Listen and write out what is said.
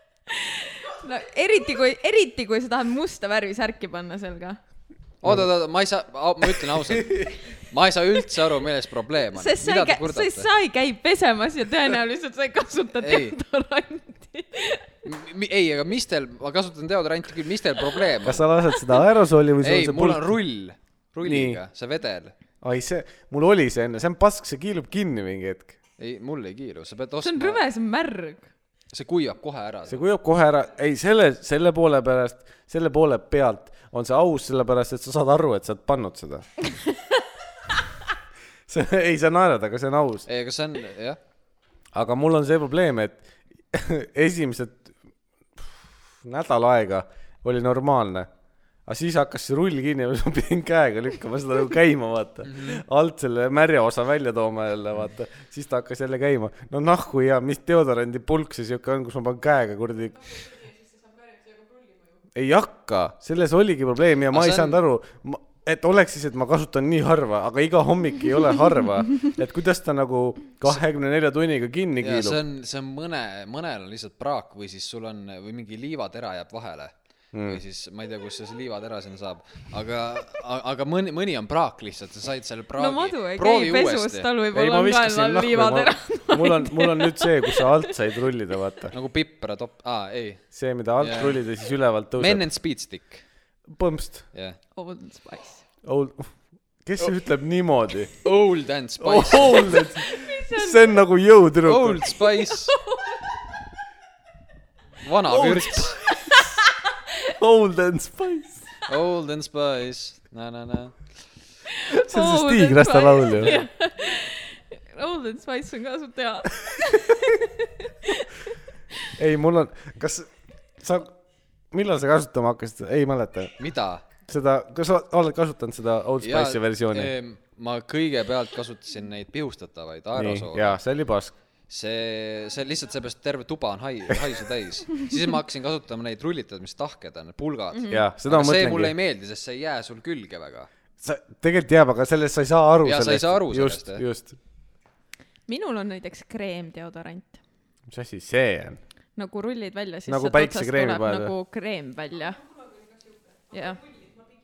no eriti kui , eriti kui sa tahad musta värvi särki panna selga . oota , oota , oota , ma ei saa , ma ütlen ausalt , ma ei saa üldse aru , milles probleem on . sest sa mida te ei käi , sest kurdate ? sa ei käi pesemas ja tõenäoliselt sa ei kasuta Ei. deodoranti . ei , aga mis teil , ma kasutan deodoranti küll , mis teil probleem kas sa on ? lased seda aerosooli või sul ei on , see mul on pulk ? rull , rulliga , see vedel . ai , see , mul oli see enne , see on pask , see kiilub kinni mingi hetk . ei , mul ei kiilu , sa pead see on ostma , rõve , see on märg . see kuivab kohe ära . see kujub kohe ära , ei selle , selle poole pärast , selle poole pealt on see aus , sellepärast et sa saad aru , et sa oled pannud seda . see , ei sa naerad , aga see on aus . ei , aga see on , jah , aga mul on see probleem , et esimesed nädal aega oli normaalne , aga siis hakkas see rull kinni ja ma pidin käega lükkama seda nagu käima , vaata . Mhm. alt selle märja osa välja tooma jälle , vaata . siis ta hakkas jälle käima . no nahku ja mis deodorandi pulk see siuke on , kus ma panen käega kuradi . ei hakka , selles oligi probleem ja ma ei Aga see on- saanud aru , et oleks siis , et ma kasutan nii harva , aga iga hommik ei ole harva , et kuidas ta nagu kahekümne nelja tunniga kinni ja see kiilub . on , see on mõne , mõnel on lihtsalt praak või siis sul on , või mingi liivatera jääb vahele mm. . või siis ma ei tea , kust see see liivatera sinna saab , aga , aga mõni , mõni on praak lihtsalt , sa said selle praagi . no madu ei käi pesus , tal ei , võib-olla ma on viskasin kaelal liivad ära . nahku , mul on , mul on nüüd see , kus sa alt said rullida , vaata . nagu pipratop- , aa ei , see , mida alt Jaa. yeah. rullid ja siis ülevalt Men tõuseb . and Speed Stick , põmst , jah . Old Spice . old , kes Oh. see ütleb niimoodi ? Old and Spice , Old , see on nagu jõutüdruk . Old Spice . vana vürts , Old and Spice . Old and Spice , na-na-na . see on see Stig Rästa laul ju . Old and Spice on ka su tea . ei , mul on , kas sa , millal sa kasutama hakkasid , ei mäleta . mida ? seda , kas sa oled kasutanud seda Old Spice'i versiooni ? ehm, ma kõigepealt kasutasin neid pihustatavaid nii , aerosoole . jaa , see oli pask . see , see lihtsalt seepärast , et terve tuba on hai- , haisu täis . siis ma hakkasin kasutama neid rullitad , mis tahked on , pulgad mm . Mhm. Jaa, seda ma see mõtlengi. mulle ei meeldi , sest see ei jää sul külge väga . sa , tegelikult jääb , aga sellest sa ei saa aru . Jaa, sa ei saa aru just, sellest, jah. just , just . minul on näiteks kreemdeodorant . mis asi see on ? nagu rullid välja , siis Nagu sealt otsast päiksekreemi tuleb paned või? nagu kreem välja . jah ,